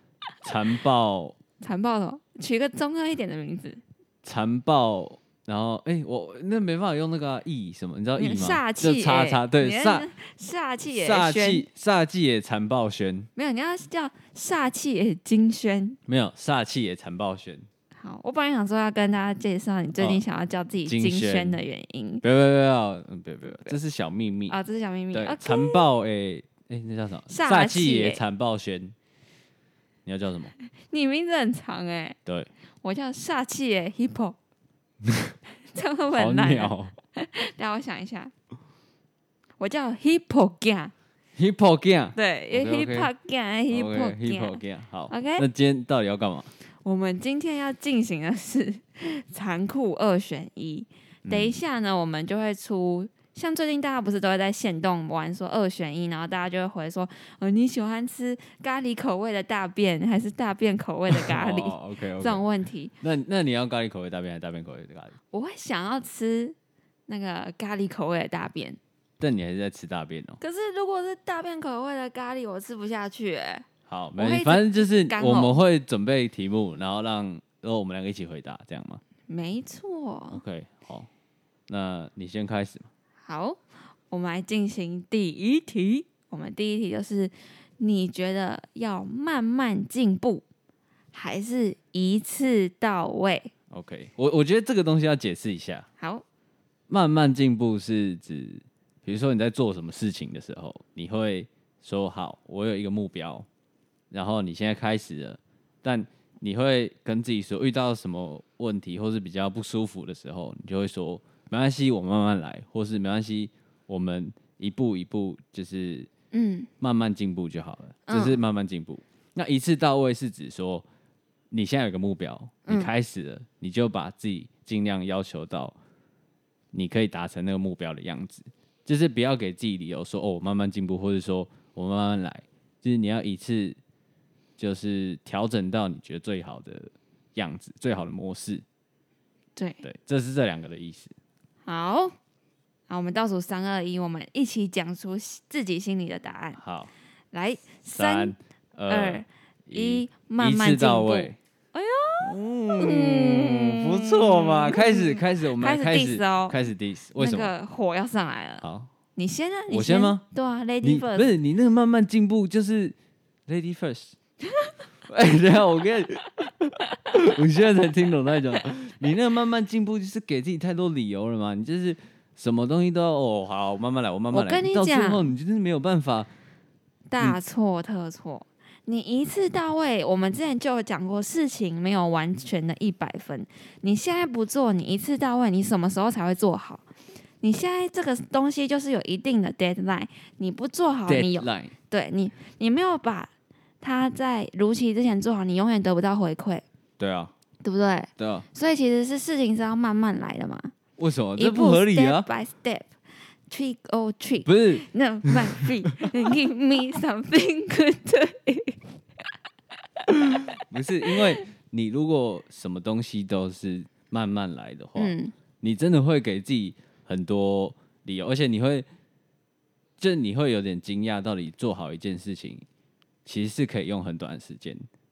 残暴残暴的，取一个中二一点的名字，残暴。然后，哎、我那没办法用那个啊 E 什么，哦你知道 E 你吗？煞就气叉欸叉，对你煞煞气也煞轩，气煞气也残暴轩，没有，你要叫煞气也金轩。没有煞气也残暴轩，好，我本来想说要跟大家介绍你最近想要叫自己啊金金轩轩的原因不要不要不要，嗯，不要不要，这是小秘密。啊，这是小秘密。对， OK，残暴哎、欸、哎、那叫什么？煞煞气气也欸残暴轩，你要叫什么？你名字很长哎， 对，我叫煞气也 hippo，这样会不会好很烂鸟啊。哦让我想一下，我叫 hippo gang， ，Hippo Gang，对，因为 OK，OK hippo gang，hippo Hippo gang。 Gang，好 OK 那今天到底要干嘛？我们今天要进行的是 残酷二选一。等一下呢，我们就会出，像最近大家不是都会在限动玩说二选一，然后大家就会回说，呃，你喜欢吃咖喱口味的大便还是大便口味的咖 喱？ o k 这 OK。种问题，哦那那你要咖喱口味大便还是大便口味的咖喱？我会想要吃那个咖喱口味的大便，但你还是在吃大便哦。可是如果是大便口味的咖喱，我吃不下去、欸。好，我没会一直关系，反正就是干我呕们会准备题目，然后让然后我们两个一起回答，这样吗没错， ？OK，好，那你先开始嘛。好，我们来进行第一题。我们第一题就是：你觉得要慢慢进步，还是一次到位？ OK，我我觉得这个东西要解释一下，好，慢慢进步是指，比如说你在做什么事情的时候，你会说好，我有一个目标，然后你现在开始了，但你会跟自己说，遇到什么问题或是比较不舒服的时候，你就会说没关系，我慢慢来，或是没关系，我们一步一步就是嗯，慢慢进步就好了，嗯这是慢慢进步。那一次到位是指说，你现在有个目标，嗯你开始了，你就把自己尽量要求到你可以达成那个目标的样子，就是不要给自己理由说哦，我慢慢进步，或者说我慢慢来，就是你要一次就是调整到你觉得最好的样子，最好的模式。对，对，这是这两个的意思。好，好，我们倒数三二一，我们一起讲出自己心里的答案。好，来，三三二二一一，，慢慢一次进到步。哎位。嗯，不错嘛，开始开始，我们来开开始 diss 哦开始 diss，为那什么？个火要上来了，好，你先啊，你我先吗？对啊你，Lady 不 First，是你那个慢慢进步就是 lady first。哎，等一下我跟你， 我现在才听懂那一种，你那个慢慢进步就是给自己太多理由了嘛，你就是什么东西都要哦，好，我慢慢来，我慢慢来，我跟你到最讲后你就是没有办法，嗯大错特错。你一次到位，我们之前就有讲过，事情没有完全的一百分。你现在不做，你一次到位，你什么时候才会做好？你现在这个东西就是有一定的 deadline，你不做好，你有 deadline 对你，你没有把它在如期之前做好，你永远得不到回馈，对啊，对不对？对啊，所以其实是事情是要慢慢来的嘛，为什么一这步不合理 step 啊？ by step，trick or trick，不是， No, my feet, give me something good to eat. 不是因为你如果什么东西都是慢慢来的话，嗯，你真的会给自己很多理由，而且你会，就你会有点惊讶，到底做好一件事情其实是可以用很短的时间，